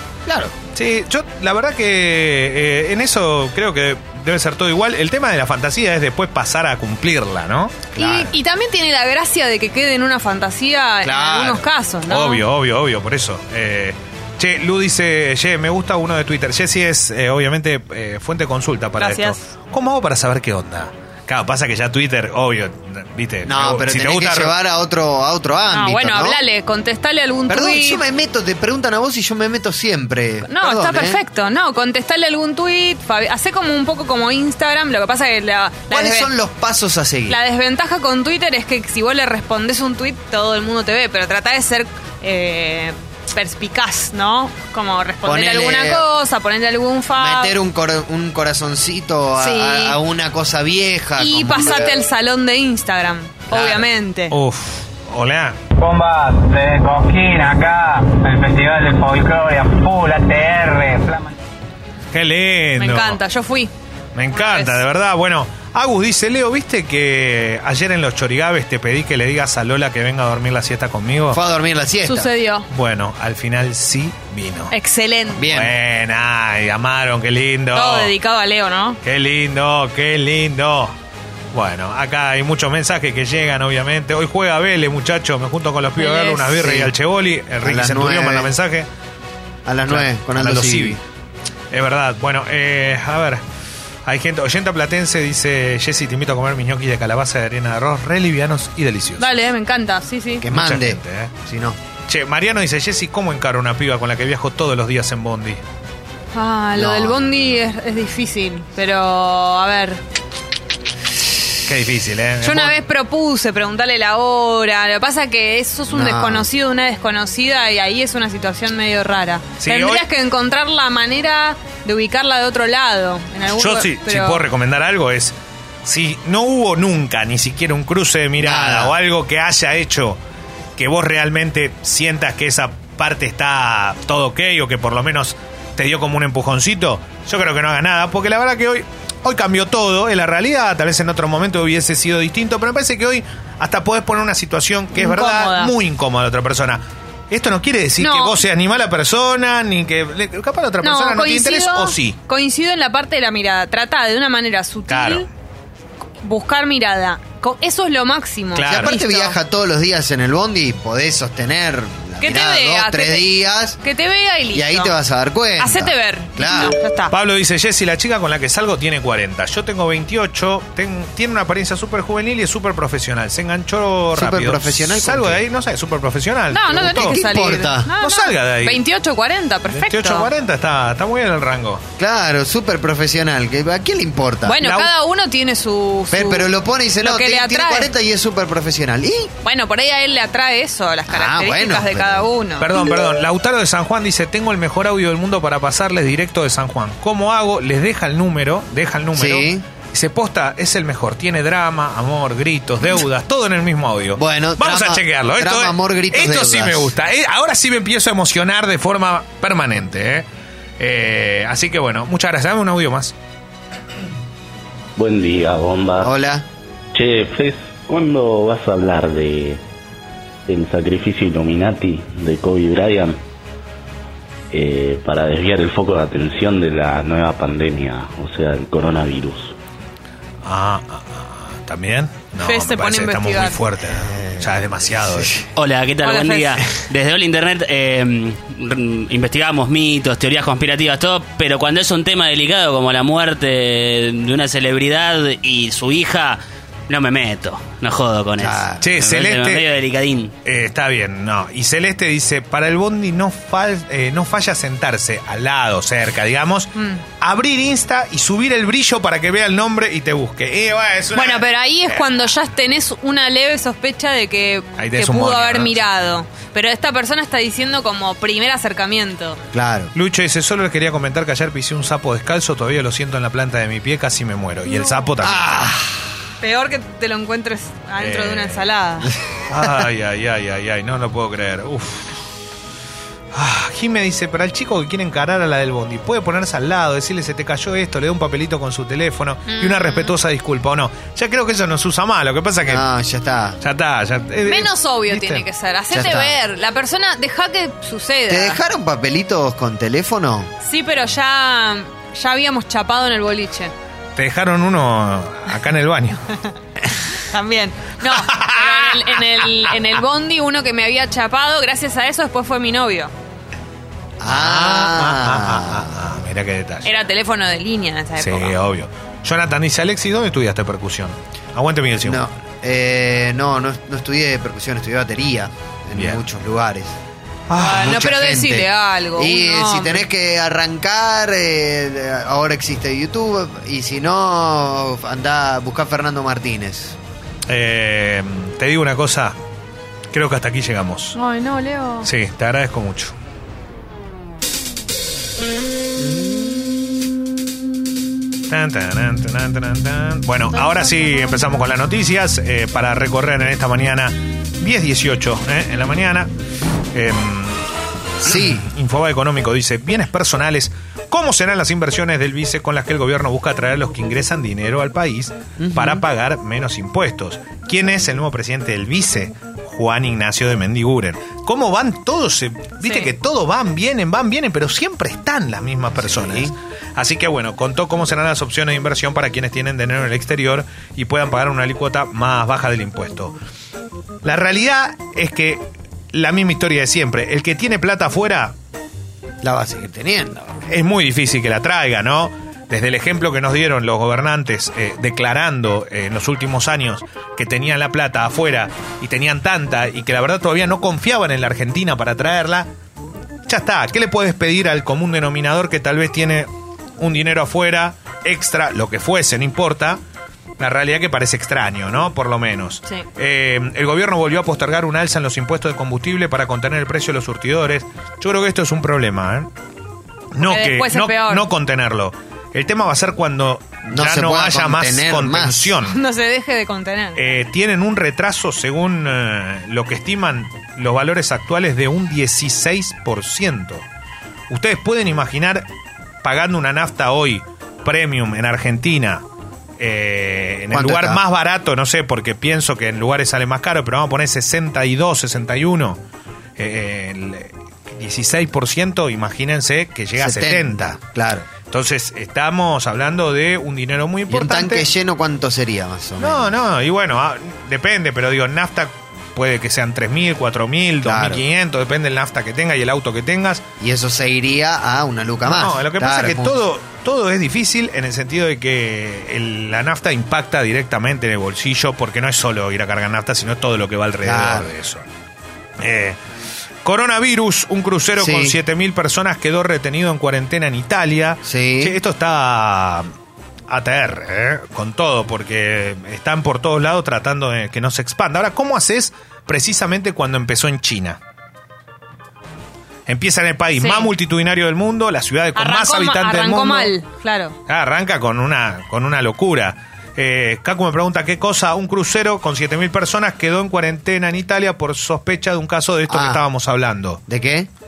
Claro. sí, yo la verdad que eh, en eso creo que debe ser todo igual. El tema de la fantasía es después pasar a cumplirla, ¿no? Y, y también tiene la gracia de que quede en una fantasía en Claro. algunos casos, ¿no? Obvio, obvio, obvio, por eso. Eh, che, Lu dice, che, me gusta uno de Twitter. Jessy es, eh, obviamente, eh, fuente de consulta para Gracias. esto. ¿Cómo hago para saber qué onda? Claro, pasa que ya Twitter, obvio, viste. No, pero Eh, si te tenés gusta... que llevar a otro, a otro ámbito, No, Ah, bueno, ¿no? hablale, contestale algún Perdón, tuit. yo me meto, te preguntan a vos y yo me meto siempre. No, Perdón, está ¿eh? perfecto. No, contestale algún tweet. Hacé como un poco como Instagram. Lo que pasa es que la, la ¿Cuáles desven- son los pasos a seguir? la desventaja con Twitter es que si vos le respondés un tweet, todo el mundo te ve. Pero trata de ser eh, perspicaz, ¿no? Como responder Ponele- alguna cosa, ponerle algún fa. Meter un, cor- un corazoncito a, Ah. Sí. a- a una cosa vieja. y como- pasate al salón de Instagram, Claro. obviamente. Uf, hola. Bombas desde Cosquín eh, acá, el Festival de Folclore, full ATR, flama. Qué lindo. Me encanta, yo fui. Me encanta, vez. de verdad. Bueno, Agus dice, Leo, ¿viste que ayer en los chorigabes te pedí que le digas a Lola que venga a dormir la siesta conmigo? Fue a dormir la siesta. Sucedió. Bueno, al final sí vino. Excelente. Bien. Buena, ay, amaron, qué lindo. Todo dedicado a Leo, ¿no? Qué lindo, qué lindo. Bueno, acá hay muchos mensajes que llegan, obviamente. Hoy juega Vélez, muchachos. Me junto con los pibes a darle unas birras Sí. y al Cheboli. A Enrique las Centurión nueve. manda mensaje. A las nueve, con A Aldo, los Civi. Civi. Es verdad. Bueno, eh, a ver. Hay gente, oyenta platense dice, Jessy, te invito a comer mis ñoquis de calabaza de arena de arroz, re livianos y deliciosos. Dale, me encanta. Sí, sí. Que Mucha mande. gente, eh. Si no. Che, Mariano dice, Jessy, ¿cómo encaro una piba con la que viajo todos los días en Bondi? Ah, lo No. del bondi es, es difícil, pero a ver. Qué difícil, ¿eh? Yo En una Bondi- vez propuse preguntarle la hora. Lo que pasa que eso es un No. desconocido, una desconocida, y ahí es una situación medio rara. Sí, Tendrías hoy- que encontrar la manera de ubicarla de otro lado. En algún Yo lugar, sí, si pero- puedo recomendar algo es, si no hubo nunca ni siquiera un cruce de mirada Nada. o algo que haya hecho que vos realmente sientas que esa parte está todo ok o que por lo menos te dio como un empujoncito, yo creo que no haga nada, porque la verdad que hoy, hoy cambió todo, en la realidad tal vez en otro momento hubiese sido distinto, pero me parece que hoy hasta podés poner una situación que es Incómoda. verdad muy incómoda a otra persona. Esto no quiere decir No. que vos seas ni mala persona, ni que le- capaz la otra persona no tiene interés, o sí. coincido en la parte de la mirada. Trata de una manera sutil Claro. buscar mirada. Co- Eso es lo máximo. Claro. Si aparte Listo. viaja todos los días en el bondi, podés sostener la Que te Mirá, vea. dos, que tres te- días. Que te vea y listo. Y ahí te vas a dar cuenta. Hacete ver. Claro. Ya está. Pablo dice, Jessy, la chica con la que salgo tiene 40. Yo tengo 28, ten- tiene una apariencia súper juvenil y es súper profesional. Se enganchó ¿Súper rápido. profesional con Salgo de qué? ahí, no sé, súper profesional. No, ¿Te no tenés gustó? que ¿Qué salir. importa? No salga de ahí. 28, 40, perfecto. 28, 40 está, está muy bien el rango. Claro, súper profesional. que- ¿A quién le importa? Bueno, La u- cada uno tiene su. su- Pe- pero, lo pone y dice, lo no, que tiene, le tiene atrae. 40 y es súper profesional. ¿Y? Bueno, por ahí a él le atrae eso, las características Ah, bueno, de pero- cada uno. Perdón, perdón. Lautaro de San Juan dice, tengo el mejor audio del mundo para pasarles directo de San Juan. ¿Cómo hago? Les deja el número, deja el número. Sí. Se posta, es el mejor. Tiene drama, amor, gritos, deudas, todo en el mismo audio. Bueno, vamos drama- a chequearlo. Esto, drama, es- amor, gritos, esto sí deudas. me gusta. Eh, Ahora sí me empiezo a emocionar de forma permanente. eh. Eh, así que bueno, muchas gracias. Dame un audio más. Buen día, bomba. Ah, Hola. Che, Fez, ¿cuándo vas a hablar de el sacrificio Illuminati de Kobe Bryant eh, para desviar el foco de atención de la nueva pandemia, o sea, el coronavirus? Ah, ah, ah, ¿también? No, me Fez se pone parece a que estamos muy investigar. fuertes. ¿no? Ya es demasiado. eh. Hola, ¿qué tal? Hola, Buen Fez. día. Desde Hola Internet eh, mm, investigamos mitos, teorías conspirativas, todo, pero cuando es un tema delicado como la muerte de una celebridad y su hija, no me meto, Ah, no jodo con eso. Che, Me parece Celeste- Medio delicadín. Eh, está bien, no. Y Celeste dice, para el Bondi no, fal- eh, no falla sentarse al lado, cerca, digamos, Mm. abrir Insta y subir el brillo para que vea el nombre y te busque. Eh, bueno, es una- Bueno, pero ahí es cuando ya tenés una leve sospecha de que, Ahí que tenés un pudo moño, haber ¿no? mirado. Pero esta persona está diciendo como primer acercamiento. Claro. Lucho dice, solo les quería comentar que ayer pisé un sapo descalzo, todavía lo siento en la planta de mi pie, casi me muero. Y el sapo también. Peor que te lo encuentres adentro de una Eh. ensalada. Ay, ay, ay, ay, ay, no lo puedo creer. Uf. Ah, Jimé dice, para el chico que quiere encarar a la del Bondi, puede ponerse al lado, decirle se te cayó esto, le da un papelito con su teléfono y Mm. una respetuosa disculpa, ¿o no? Ya creo que eso nos usa más, lo que pasa que... No, ya está. Ya está, ya... eh, Menos eh, obvio ¿viste? tiene que ser. Ya Hacete está. ver. La persona, deja que suceda. ¿Te dejaron papelitos con teléfono? Sí, pero ya, ya habíamos chapado en el boliche. Te dejaron uno acá en el baño. También. No, pero en el, en, el, en el bondi uno que me había chapado, gracias a eso después fue mi novio. Ah, Ah. ah, mira qué detalle. Era teléfono de línea en esa Sí, época. obvio. Jonathan dice, Alexi, ¿dónde estudiaste percusión? Aguante, Miguel Simón. No, eh, no, no, no estudié percusión, estudié batería en Bien. muchos lugares. Ah, no, Mucha pero gente. decile algo. Y un si hombre. tenés que arrancar, eh, de- ahora existe YouTube. Y si no, andá, buscá Fernando Martínez. Eh, te digo una cosa, creo que hasta aquí llegamos. Ay, no, Leo. Sí, te agradezco mucho. Tan, taran, taran, taran, tan. Bueno, ahora sí empezamos con las noticias eh, para recorrer en esta mañana 10.18 eh, en la mañana. Em, Sí, Infoba Económico dice, bienes personales, ¿cómo serán las inversiones del vice con las que el gobierno busca atraer a los que ingresan dinero al país para pagar menos impuestos? ¿Quién es el nuevo presidente del vice? Juan Ignacio de Mendiguren. ¿Cómo van todos? Se- Viste Sí. que todos van, vienen, van, vienen, pero siempre están las mismas personas. Así que bueno, contó cómo serán las opciones de inversión para quienes tienen dinero en el exterior y puedan pagar una alícuota más baja del impuesto. La realidad es que la misma historia de siempre. El que tiene plata afuera la va a seguir teniendo. es muy difícil que la traiga, ¿no? Desde el ejemplo que nos dieron los gobernantes eh, declarando eh, en los últimos años que tenían la plata afuera y tenían tanta y que la verdad todavía no confiaban en la Argentina para traerla, ya está. ¿Qué le puedes pedir al común denominador que tal vez tiene un dinero afuera, extra, lo que fuese, no importa? La realidad que parece extraño, ¿no? Por lo menos. Sí. Eh, el gobierno volvió a postergar un alza en los impuestos de combustible para contener el precio de los surtidores. Yo creo que esto es un problema, ¿eh? No, Porque que, después es no, peor. no contenerlo. El tema va a ser cuando No ya se no pueda haya más contener más. contención. No se deje de contener. Eh, tienen un retraso, según eh, lo que estiman los valores actuales, de un 16%. Ustedes pueden imaginar pagando una nafta hoy premium en Argentina. eh, en el ¿Cuánto lugar está? más barato, no sé, porque pienso que en lugares sale más caro, pero vamos a poner 62, 61. eh, el 16%, imagínense que llega a 70. Claro. Entonces, estamos hablando de un dinero muy ¿Y un importante. tanque lleno cuánto sería más o No, menos? no, y bueno, ah, depende, pero digo, nafta puede que sean 3.000, 4.000, 2.500, depende del nafta que tenga y el auto que tengas. Y eso se iría a una luca más. No, lo que pasa Claro, es que punto. todo, todo es difícil en el sentido de que el- la nafta impacta directamente en el bolsillo porque no es solo ir a cargar nafta, sino todo lo que va alrededor Claro. de eso. Eh, coronavirus, un crucero Sí. con 7.000 personas quedó retenido en cuarentena en Italia. Che, esto está ATR, ¿eh? con todo, porque están por todos lados tratando de que no se expanda. Ahora, ¿cómo haces precisamente cuando empezó en China? Empieza en el país Sí. más multitudinario del mundo, la ciudad con más Arrancó, ma- habitantes del arrancó mundo. mal, claro. Ah, arranca con una, con una locura. Eh, Cacu me pregunta qué cosa, un crucero con 7.000 personas quedó en cuarentena en Italia por sospecha de un caso de esto que estábamos hablando. ¿De qué?